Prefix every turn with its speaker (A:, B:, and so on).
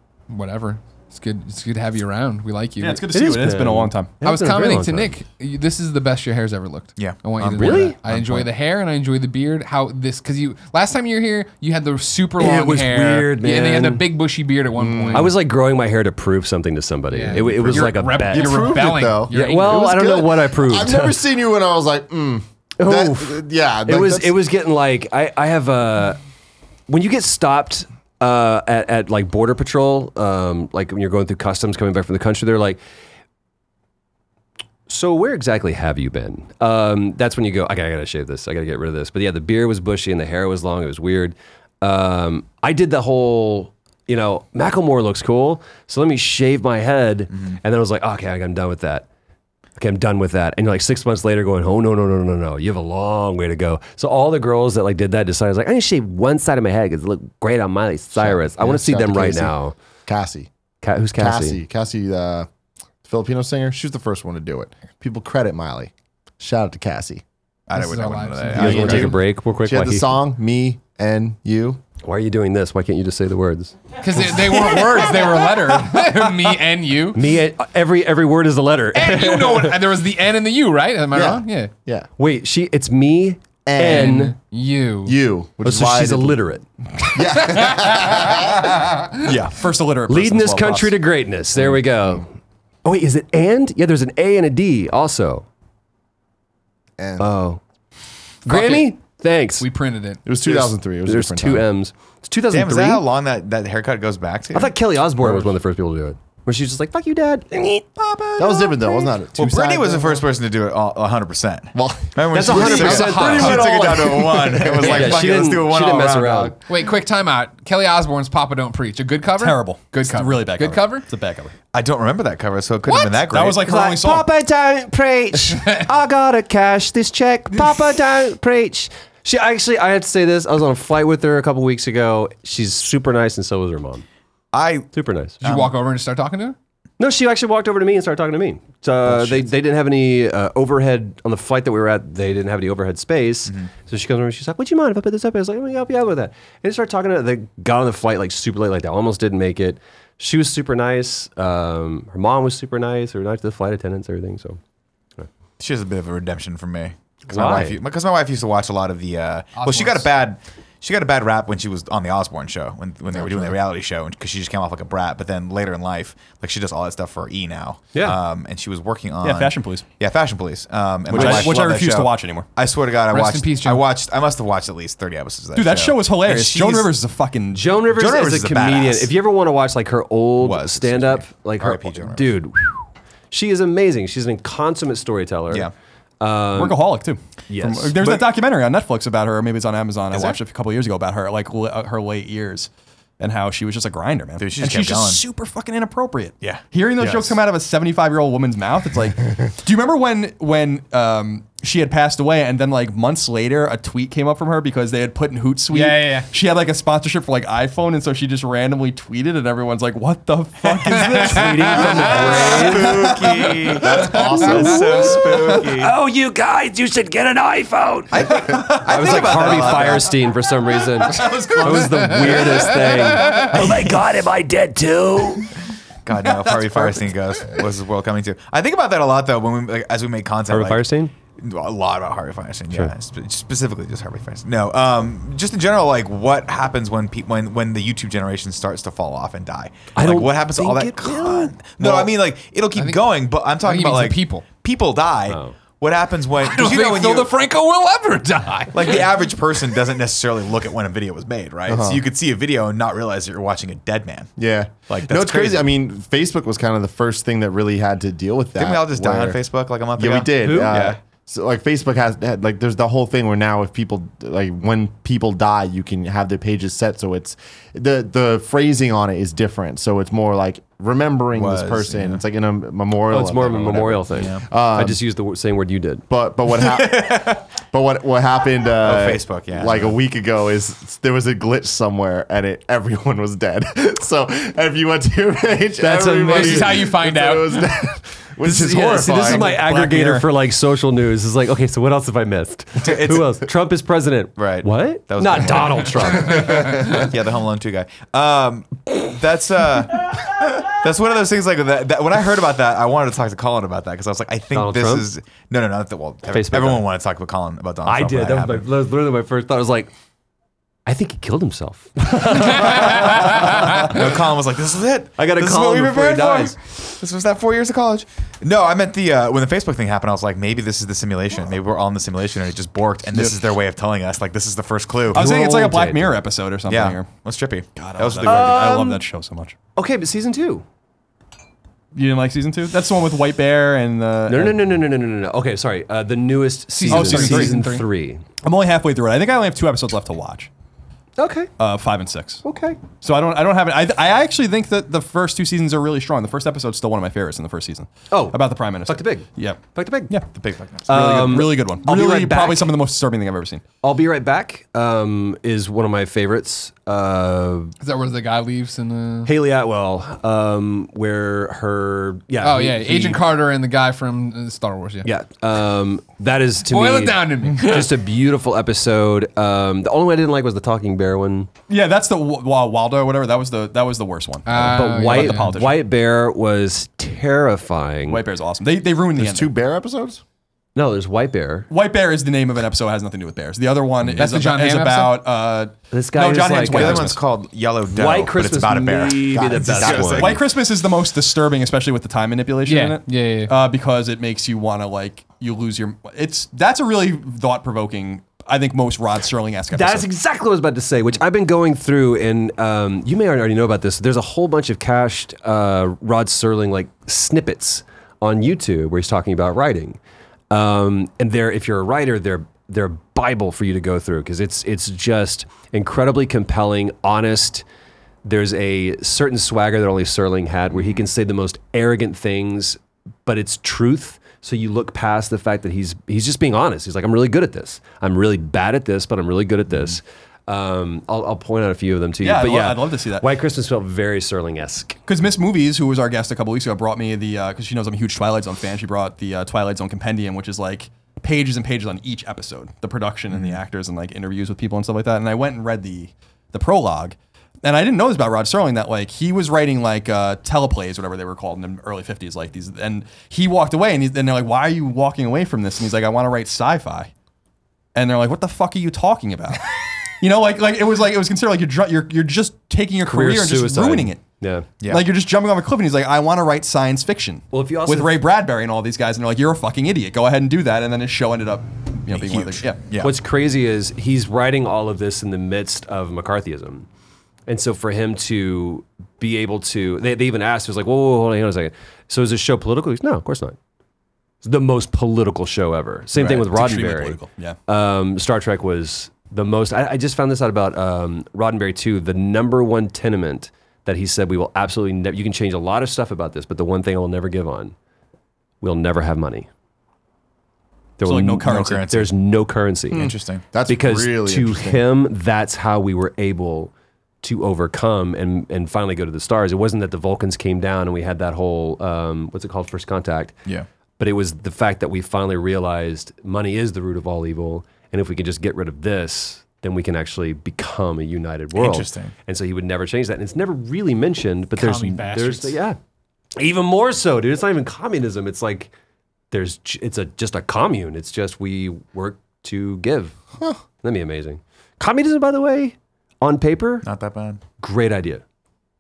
A: Whatever. It's good. It's good to have you around. We like you.
B: Yeah, it's good to see you. It's been a long time.
A: I was
C: It's been a very
A: commenting
C: long
A: to
C: time.
A: Nick. you- This is the best your hair's ever looked.
D: Yeah.
A: I want you
D: Um,
A: to know
C: really?
A: that. I enjoy the hair and I enjoy the beard. How this? Because you last time you were here, you had the super long
C: was
A: hair.
C: weird,
A: Yeah, and you had the
C: man.
A: big bushy beard at one point.
C: I was like growing my hair to prove something to somebody.
A: Yeah.
C: It, w- it was
A: You're
C: like a
A: rep-
C: bet.
A: You're
E: proved it,
A: rebelling.
E: though.
A: You're
C: Yeah,
A: angry.
C: well,
E: was
C: I don't know
E: good.
C: what I proved.
E: I've never seen you when I was like, mm. That-
C: Oof.
E: yeah.
C: it
E: like,
C: was
E: that's-
C: it was getting like I I have a when you get stopped uh, at at like border patrol um, like when you're going through customs coming back from the country they're like so where exactly have you been um, that's when you go okay I gotta shave this I gotta get rid of this but yeah the beard was bushy and the hair was long it was weird um, I did the whole you know Macklemore looks cool so let me shave my head
E: Mm-hmm.
C: and then I was like okay I'm done with that okay, I'm done with that. And you're like six months later going, oh, no, no, no, no, no. You have a long way to go. So all the girls that like did that decided, like, I'm going to shave one side of my head because it looked great on Miley Cyrus. I want to see
E: shout
C: them
E: to
C: right
E: Casey.
C: now.
E: Cassie.
C: Ca- who's Cassie?
E: Cassie. Cassie, the Filipino singer. She was the first one to do it. People credit Miley. Shout out to Cassie.
D: I
A: This
D: don't
A: is
D: know
A: our
D: what
A: lives.
D: that-
C: You guys
E: Yeah,
C: want to take a
E: dude.
C: break real quick?
E: She had
C: Why,
E: the
C: he-
E: song "Me and You."
C: why are you doing this? Why can't you just say the words?
A: Because they, they weren't words, they were letters. Me and you.
C: Me, every every word is a letter.
A: And you know what? There was the N and the U, right? Am I
E: Yeah.
A: wrong? Yeah.
E: Yeah,
C: Wait, she. It's me
E: And-
C: and.
A: You.
E: you. Which
C: Oh,
E: is
C: so
E: why I
C: she's
E: did-
C: illiterate.
B: Yeah, first illiterate.
C: Leading
B: person
C: this
B: swap
C: country
B: us.
C: to greatness. There we go. Oh wait, is it and? Yeah, there's an A and a D also.
E: And
C: Oh, Grammy. Thanks.
A: We printed it.
E: it was 2003. It was a
C: There's
E: different
C: two
E: time.
C: M's. It's
D: Damn, is that
C: 2003.
D: how long that, that haircut goes back to?
C: I thought Kelly Osbourne was one of the first people to do it. Where she was just like, "Fuck you, Dad."
E: That was different though, wasn't it?
D: Well,
E: Two
D: Brittany
E: sides
D: was the
E: though?
D: first person to do it all- 100%.
E: Well,
D: Remember when
C: That's
D: she took it-
C: 100%.
D: Brittany
C: She
D: went
C: took
D: all down to a one. It was like,
C: Yeah,
D: fuck
C: she
D: it, let's
C: didn't-
D: do a one
C: she
D: all
C: didn't mess
D: around.
C: around.
D: dog.
A: Wait, quick timeout. Kelly Osbourne's Papa Don't Preach. A good cover?
B: Terrible.
A: Good
B: It's
A: cover.
B: Really bad.
A: Good cover?
B: It's a bad cover.
D: I don't remember that cover, so it couldn't have been that great.
B: That was like her only song.
C: don't preach. I gotta cash this check. Papa don't preach. She actually, I have to say this. I was on a flight with her a couple weeks ago. She's super nice, and so was her mom.
D: I
C: Super nice.
A: Did you walk over and start talking to her?
C: No, she actually walked over to me and started talking to me. Uh, they, they didn't have any uh, overhead on the flight that we were at. They didn't have any overhead space. So she comes over and she's like, "Would you mind if I put this up?" I was like, "Let me help you out with that." And they started talking. To, they got on the flight like super late, like they almost didn't make it. She was super nice. Um, her mom was super nice. They were nice to the flight attendants, everything. So
D: She has a bit of a redemption for me. Because
C: Why?
D: my, wife- because my wife used to watch a lot of the. Uh, well, she got a
A: Osbournes.
D: bad. she got a bad rap when she was on the Osborne show when, when they were doing the reality show because she just came off like a brat. But then later in life, like she does all that stuff for E now.
C: Yeah.
D: Um, and she was working on
B: Fashion Police.
D: Yeah, Fashion Police. Um, and
B: Which
D: my
B: I-
D: wife
B: which I
D: loved that
B: refuse to
D: show.
B: watch anymore.
D: I swear to God, I
A: Rest in
D: watched.
A: peace,
D: I
A: Joe.
D: watched. I must have watched at least thirty episodes of that.
B: Dude, that show was
D: And
B: hilarious.
D: she's-
B: Joan Rivers is a fucking.
C: Joan Rivers
D: Joan Rivers is
C: is a
D: a
C: comedian.
D: badass.
C: If you ever want to watch like her old
D: Was,
C: stand up, like her
D: R.I.P. Joan Rivers.
C: dude, she is amazing. She's an consummate storyteller.
D: Yeah. Um,
B: workaholic too.
C: Yes.
B: From- there's that documentary on Netflix about her, or maybe it's on Amazon. I
D: there?
B: watched it a couple years ago about her, like l- uh, her late years, and how she was just a grinder, man.
D: Dude, she
B: and
D: just kept
B: she's just
D: going.
B: super fucking inappropriate.
D: Yeah.
B: hearing those
D: Yes.
B: jokes come out of a 75 year old woman's mouth, it's like, do you remember when when um, she had passed away, and then like months later, a tweet came up from her because they had put in Hootsuite.
A: Yeah, yeah, yeah.
B: She had like a sponsorship for like iPhone, and so she just randomly tweeted, and everyone's like, "What the fuck is this?"
D: spooky. That's awesome. That's so spooky.
C: Oh, you guys, you should get an iPhone. I,
D: I
C: was like Harvey Firestein for some reason. that was the weirdest thing. Oh my God, am I dead too?
D: God, no, Harvey Firestein goes. What's this world coming to? I think about that a lot though when we like, as we make content.
C: Harvey
D: like,
C: Firestein?
D: A lot about Harvey Firestein, yeah. Spe- specifically, just Harvey Firestein. No, um, just in general, like what happens when pe- when when the YouTube generation starts to fall off and die?
C: I
D: like
C: don't
D: what happens to all
C: think
D: that?
C: it will.
D: Con- no, I mean like it'll keep
A: think-
D: going, but I'm talking
A: you mean
D: about
A: the
D: like
A: people.
D: People die.
C: Oh.
D: What happens when?
A: I don't
D: you
A: think
D: know when
A: Phil
D: you-
A: DeFranco will ever die.
D: like the average person doesn't necessarily look at when a video was made, right?
C: Uh-huh.
D: So you could see a video and not realize that you're watching a dead man.
E: Yeah.
D: Like,
E: no,
D: that's
E: it's crazy.
D: crazy.
E: I mean, Facebook was kind of the first thing that really had to deal with that.
D: Didn't we all just die on
E: where-
D: Facebook like a month
E: Yeah,
D: ago?
E: we did.
C: Who?
E: Uh,
D: Yeah.
E: So like Facebook has had, like there's the whole thing where now if people like when people die you can have their pages set so it's the the phrasing on it is different so it's more like remembering
D: Was,
E: this person it's like in a memorial
C: Well, Oh, it's more of a
E: event or whatever.
C: memorial thing. I just used the w- same word you did.
E: But but what happened? but what what happened? Uh,
D: Oh, Facebook, yeah.
E: Like a week ago, is there was a glitch somewhere, and it everyone was dead. so if you went to your page,
C: That's
E: everybody
C: amazing. This is
A: how you find
E: said
A: out.
E: It was dead, which is
C: Yeah,
E: horrifying.
C: see, this is my
B: Mirror.
C: aggregator for like social news. It's like, okay, so what else have I missed? Who else? Trump is president.
D: Right.
C: What?
D: That was
C: Not
D: good.
C: Donald Trump.
D: yeah, the Home Alone two guy. Um, that's uh, that's one of those things like that, that. When I heard about that, I wanted to talk to Colin about that because I was like, I think
C: Donald
D: this
C: Trump?
D: is no, no, no. That, well, ev-
C: Facebook
D: everyone
C: guy.
D: wanted to talk with Colin about Donald.
C: I
D: Trump when
C: did. That was, my,
D: happened.
C: that was literally my first thought. I was like, I think he killed himself.
D: no, Colin was like, "This is it.
C: I gotta
D: this is
C: call
D: what
C: him
D: we
C: before he
D: prepared for.
C: dies."
D: This was that four years of college. No, I meant the uh, when the Facebook thing happened. I was like, maybe this is the simulation. Maybe we're all in the simulation and it just borked. And this is their way of telling us like this is the first clue.
B: I was thinking it's like a
C: Rolled
B: Black
C: it.
B: Mirror episode or something.
D: yeah,
B: Or,
D: that's trippy. God, that
B: I
D: was
B: love
D: really weird.
B: I love that Uh, show so much.
C: okay, but season two.
B: You didn't like season two? That's the one with White Bear and the.
C: No, no, no, no, no, no, no, no. Okay, sorry. Uh, the newest season.
B: Oh, sorry, three.
C: season
A: Three.
C: three.
B: I'm only halfway through it. I think I only have two episodes left to watch.
C: Okay.
B: Uh, five and six.
C: Okay.
B: So I don't. I don't have it. I, I actually think that the first two seasons are really strong. The first episode's still one of my favorites in the first season.
C: Oh.
B: about the prime minister.
C: Fuck the pig.
B: Yeah.
C: Back to back.
B: Yeah.
D: The big fucking-
B: Really, good, really good one.
C: I'll be
B: really,
C: right back.
B: probably some of the most disturbing thing I've ever seen.
C: I'll be right back. Um, is one of my favorites. Uh,
A: Is that where the guy leaves and? Uh,
C: Haley Atwell, um, where her yeah
A: oh
C: he-
A: yeah,
C: he-
A: Agent Carter and the guy from uh, Star Wars. Yeah.
C: yeah um, that is to
A: Boil
C: me
A: it down to me.
C: just a beautiful episode. Um, the only one I didn't like was the talking bear one,
B: Yeah, that's the Wa- Wa- Waldo or whatever. That was the that was the worst one.
C: but
A: yeah.
C: white
B: Uh, the politician.
C: white bear was terrifying.
B: White Bear's awesome. They they ruined the
E: There's
B: end.
E: two
B: there.
E: bear episodes.
C: no, there's white bear.
B: White Bear is the name of an episode. It has nothing to do with bears. The other one
A: That's
B: is,
A: the
B: ab-
A: John
B: is
A: Hamm
B: about uh,
C: This guy
B: No,
C: is
B: John
C: like uh,
B: Hamm's
C: a-
B: White
D: the other
B: Christmas.
D: one's called Yellow Dough,
C: White
D: but it's
C: Christmas
D: about a bear.
C: may be
D: God,
C: the
D: it's just-
C: best one.
B: White Christmas is the most disturbing, especially with the time manipulation in
A: Yeah,
B: it.
A: yeah, yeah, yeah.
B: Uh, because it makes you want to like you lose your. It's that's a really thought provoking. I think most Rod Sterling esque episode.
C: That's exactly what I was about to say, which I've been going through, and um, you may already know about this. There's a whole bunch of cached uh, Rod Serling like snippets on YouTube where he's talking about writing, um, and they're if you're a writer, they're they're a bible for you to go through because it's it's just incredibly compelling, honest. There's a certain swagger that only Serling had, where he can say the most arrogant things, but it's truth. So you look past the fact that he's he's just being honest. He's like, I'm really good at this. I'm really bad at this, but I'm really good at this. Um, I'll, I'll point out a few of them to you.
B: Yeah, I'd
C: but
B: lo-
C: yeah,
B: I'd love to see that.
C: White Christmas felt very Serling esque.
B: Because Miss Movies, who was our guest a couple weeks ago, brought me the because she knows I'm a huge Twilight Zone fan. She brought the uh, Twilight Zone compendium, which is like pages and pages on each episode, the production and the actors and like interviews with people and stuff like that. And I went and read the the prologue, and I didn't know this about Rod Serling that like he was writing like uh, teleplays, whatever they were called in the early '50s, like these. And he walked away, and, he, and they're like, "Why are you walking away from this?" And he's like, "I want to write sci-fi." And they're like, "What the fuck are you talking about?" You know, like like it was like it was considered like you're dr- you're, you're just taking your career,
C: Career
B: and just
C: suicide.
B: ruining it.
C: Yeah.
D: Yeah.
B: Like you're just jumping off a cliff, and he's like, "I want to write science fiction."
C: Well, if you also-
B: with Ray Bradbury and all these guys, and they're like, "You're a fucking idiot. Go ahead and do that." And then his show ended up, you know, being one of
D: Huge.
B: the yeah.
D: Yeah.
C: What's crazy is he's writing all of this in the midst of McCarthyism. And so for him to be able to, they, they even asked, it was like, whoa, whoa, whoa, hold on, hang on a second. So is this show political? He's, no, of course not. It's the most political show ever. Same thing with
B: It's extremely
C: Roddenberry.
B: political. Yeah.
C: Um, Star Trek was the most, I, I just found this out about um, Roddenberry too. The number one tenement that he said we will absolutely never, you can change a lot of stuff about this, but the one thing I will never give on, we'll never have money. There
B: So like no
C: n-
B: currency.
D: currency.
C: There's no currency
D: Interesting.
E: That's
C: because
E: really
C: to
E: interesting.
C: him that's how we were able to overcome and and finally go to the stars it wasn't that the vulcans came down and we had that whole um, what's it called first contact
D: Yeah.
C: but it was the fact that we finally realized money is the root of all evil and if we can just get rid of this then we can actually become a united world
D: Interesting.
C: and so he would never change that and it's never really mentioned but
A: Commie
C: there's
A: bastards.
C: there's yeah even more so dude it's not even communism it's like there's j- it's a just a commune it's just we work to give that'd be amazing communism by the way on paper
D: Not that bad.
C: great idea